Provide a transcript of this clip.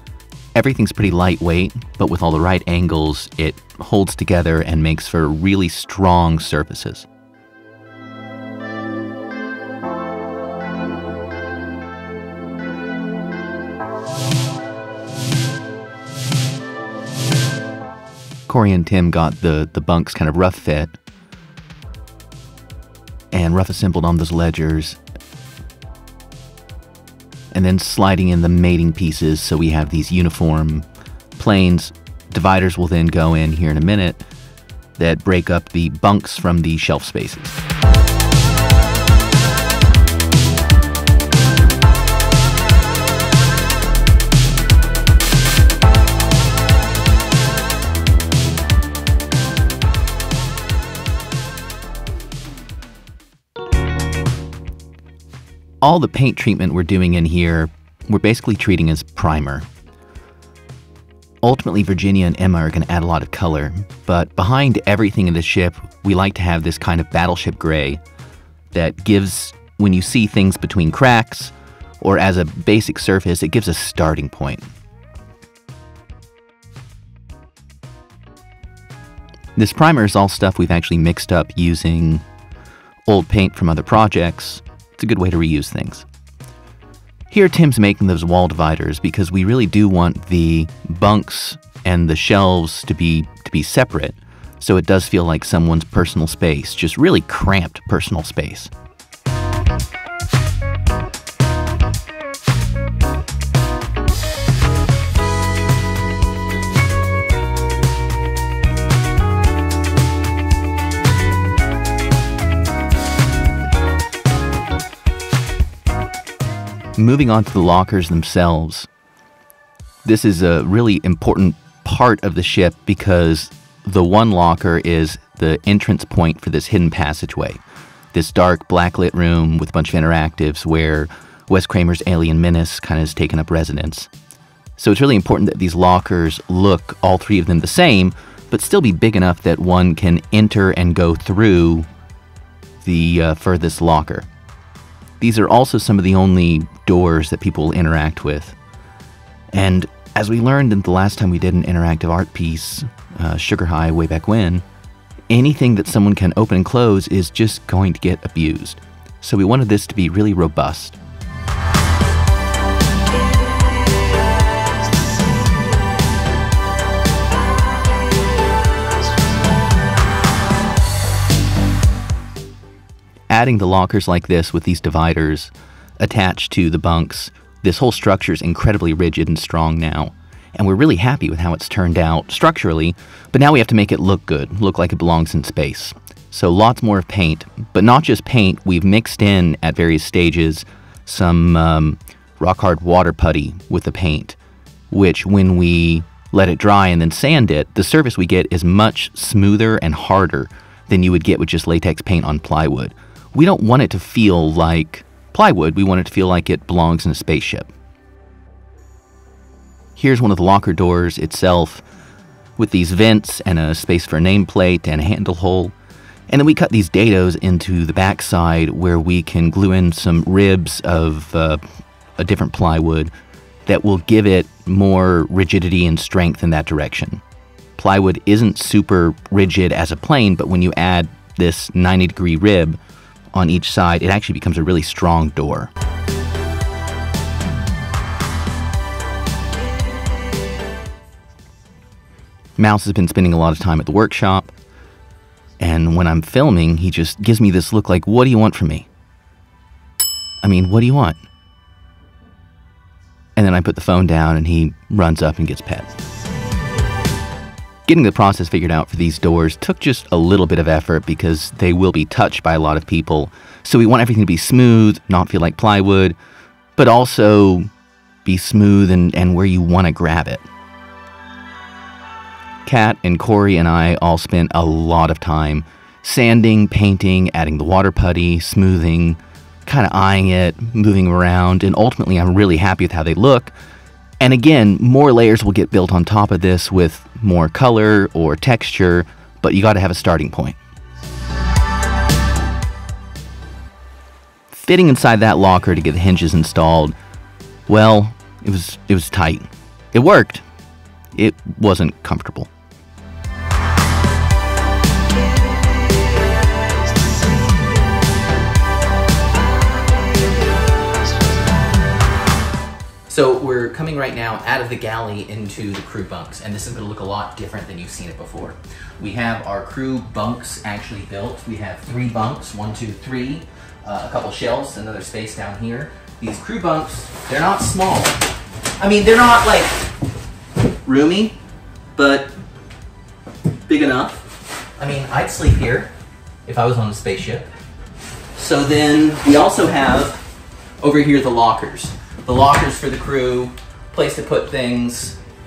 everything's pretty lightweight, but with all the right angles, it holds together and makes for really strong surfaces. Corey and Tim got the, the bunks kind of rough fit and rough assembled on those ledgers and then sliding in the mating pieces so we have these uniform planes. Dividers will then go in here in a minute that break up the bunks from the shelf spaces. All the paint treatment we're doing in here, we're basically treating as primer. Ultimately, Virginia and Emma are going to add a lot of color, but behind everything in the ship, we like to have this kind of battleship gray that gives, when you see things between cracks or as a basic surface, it gives a starting point. This primer is all stuff we've actually mixed up using old paint from other projects it's a good way to reuse things. Here, Tim's making those wall dividers because we really do want the bunks and the shelves to be to be separate, so it does feel like someone's personal space, just really cramped personal space. Moving on to the lockers themselves, this is a really important part of the ship because the one locker is the entrance point for this hidden passageway. This dark, blacklit room with a bunch of interactives where Wes Kramer's Alien Menace kind of has taken up residence. So it's really important that these lockers look, all three of them, the same, but still be big enough that one can enter and go through the uh, furthest locker. These are also some of the only doors that people interact with. And as we learned in the last time we did an interactive art piece, uh, Sugar High, way back when, anything that someone can open and close is just going to get abused. So we wanted this to be really robust. Adding the lockers like this with these dividers attached to the bunks, this whole structure is incredibly rigid and strong now. And we're really happy with how it's turned out structurally, but now we have to make it look good, look like it belongs in space. So lots more of paint, but not just paint, we've mixed in at various stages some um, rock hard water putty with the paint, which when we let it dry and then sand it, the surface we get is much smoother and harder than you would get with just latex paint on plywood. We don't want it to feel like plywood, we want it to feel like it belongs in a spaceship. Here's one of the locker doors itself with these vents and a space for a nameplate and a handle hole. And then we cut these dados into the backside where we can glue in some ribs of uh, a different plywood that will give it more rigidity and strength in that direction. Plywood isn't super rigid as a plane, but when you add this 90 degree rib on each side, it actually becomes a really strong door. Mouse has been spending a lot of time at the workshop, and when I'm filming, he just gives me this look like, What do you want from me? I mean, what do you want? And then I put the phone down, and he runs up and gets pet. Getting the process figured out for these doors took just a little bit of effort because they will be touched by a lot of people. So we want everything to be smooth, not feel like plywood, but also be smooth and, and where you want to grab it. Kat and Corey and I all spent a lot of time sanding, painting, adding the water putty, smoothing, kind of eyeing it, moving around, and ultimately I'm really happy with how they look. And again, more layers will get built on top of this with more color or texture, but you got to have a starting point. Fitting inside that locker to get the hinges installed, well, it was it was tight. It worked. It wasn't comfortable. So we're coming right now out of the galley into the crew bunks, and this is gonna look a lot different than you've seen it before. We have our crew bunks actually built. We have three bunks, one, two, three, uh, a couple shelves, another space down here. These crew bunks, they're not small. I mean, they're not like roomy, but big enough. I mean, I'd sleep here if I was on a spaceship. So then we also have over here the lockers the lockers for the crew, place to put things.